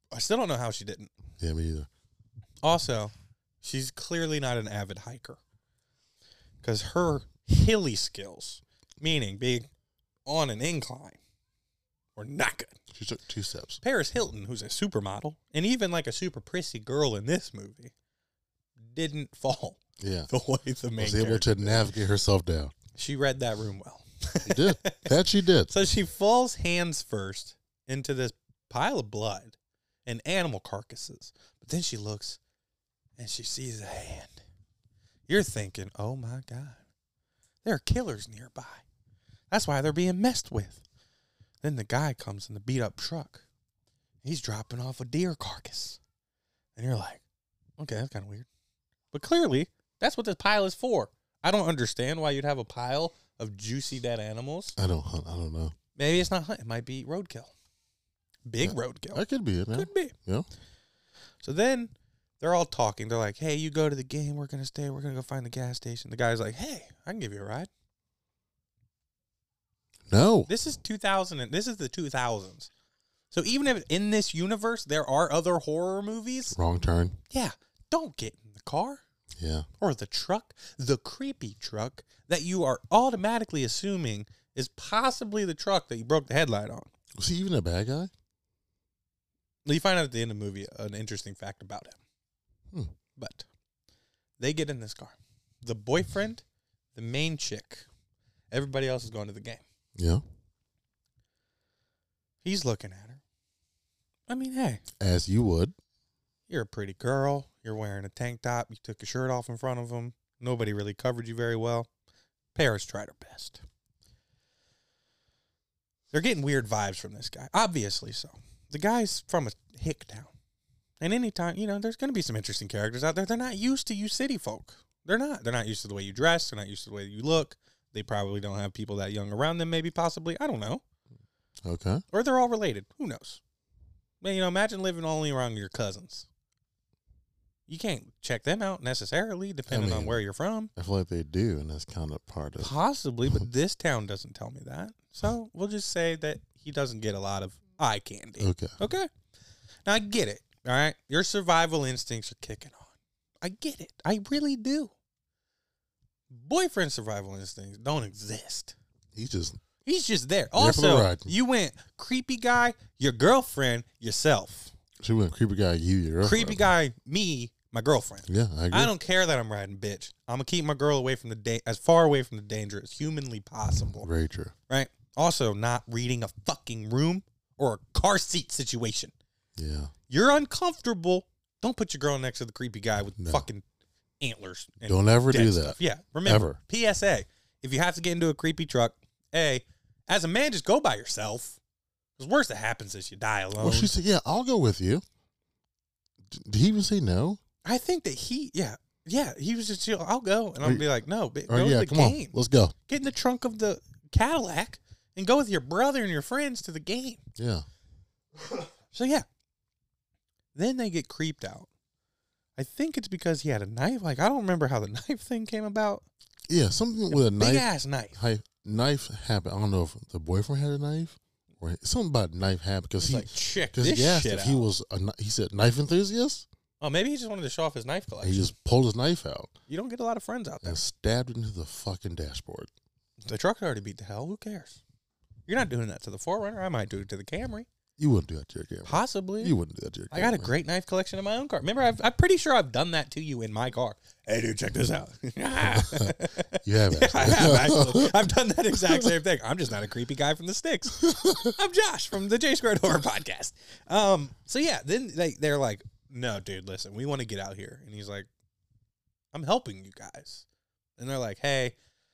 I still don't know how she didn't. Yeah, me either. Also, she's clearly not an avid hiker because her hilly skills, meaning being on an incline, were not good. She took two steps. Paris Hilton, who's a supermodel and even like a super prissy girl in this movie, didn't fall Yeah. the way the main Was able character. to navigate herself down. She read that room well. She did. that she did. So she falls hands first into this pile of blood and animal carcasses. But then she looks and she sees a hand. You're thinking, oh my God, there are killers nearby. That's why they're being messed with. Then the guy comes in the beat up truck. He's dropping off a deer carcass. And you're like, okay, that's kind of weird. But clearly, that's what this pile is for. I don't understand why you'd have a pile of juicy dead animals I don't hunt. I don't know. Maybe it's not hunt. It might be roadkill. Big roadkill. That could be it. Now. Could be. Yeah. So then they're all talking. They're like, hey, you go to the game. We're going to stay. We're going to go find the gas station. The guy's like, hey, I can give you a ride. No. This is 2000. And, this is the 2000s. So even if in this universe there are other horror movies, Wrong turn. yeah, don't get in the car Yeah. or the truck, the creepy truck that you are automatically assuming is possibly the truck that you broke the headlight on. Was he even a bad guy? You find out at the end of the movie an interesting fact about him. Hmm. But they get in this car. The boyfriend, the main chick, everybody else is going to the game. Yeah. He's looking at her. I mean, hey, As you would. you're a pretty girl. You're wearing a tank top. You took your shirt off in front of him. Nobody really covered you very well. Paris tried her best. They're getting weird vibes from this guy. Obviously so. The guy's from a hick town. And anytime, you know, there's going to be some interesting characters out there. They're not used to you city folk. They're not. They're not used to the way you dress. They're not used to the way you look. They probably don't have people that young around them, maybe, possibly. I don't know Okay. or they're all related. Who knows? Man, you know, imagine living only around your cousins. You can't check them out necessarily, depending on mean- where you're from. I feel like they do, and that's kind of part of. Possibly, but this town doesn't tell me that. So we'll just say that he doesn't get a lot of eye candy. Okay. Okay. Now I get it. All right. Your survival instincts are kicking on. I get it. I really do. Boyfriend survival instincts don't exist. He just He's just there. There for the Also, ride. you went creepy guy, your girlfriend, yourself. she went creepy guy. You your girlfriend. Creepy guy, me, my girlfriend. Yeah, I agree. I don't care that I'm riding bitch. I'm gonna keep my girl away from the da- as far away from the danger as humanly possible. Very true. Right. Also, not reading a fucking room or a car seat situation. Yeah. You're uncomfortable. Don't put your girl next to the creepy guy with No. fucking antlers. And Don't ever dead do that. stuff. Yeah, remember PSA: if you have to get into a creepy truck, a as a man, just go by yourself. Because worst that happens is you die alone. Well, she said, "Yeah, I'll go with you." D- Did he even say no? I think that he, yeah, yeah, he was just, you know, I'll go, and Are I'll you- be like, no, but Or go yeah, to the come game. on, let's go. Get in the trunk of the Cadillac and go with your brother and your friends to the game. Yeah, So yeah. Then they get creeped out. I think it's because he had a knife. Like I don't remember how the knife thing came about. yeah, something with a Big knife. ass knife. hi- Knife happened. I don't know if the boyfriend had a knife or something about knife happened because It's he like check because this he asked shit if out. he was a kni- he said knife enthusiast. oh, maybe he just wanted to show off his knife And he collection. just pulled his knife out you don't get a lot of friends out there. and stabbed it into the fucking dashboard. The truck already beat the hell. Who cares? You're not doing that to the Forerunner. I might do it to the Camry. You wouldn't do that to your camera. Possibly. You wouldn't do that to your I camera. got a great knife collection in my own car. Remember, I've, I'm pretty sure I've done that to you in my car. Hey, dude, check this out. yeah, You have I have actually. I've done that exact same thing. I'm just not a creepy guy from the sticks. I'm Josh from the J Squared Horror Podcast. Um, so yeah, then they they're like, no, dude, listen, we want to get out here, and he's like, I'm helping you guys, and they're like, hey,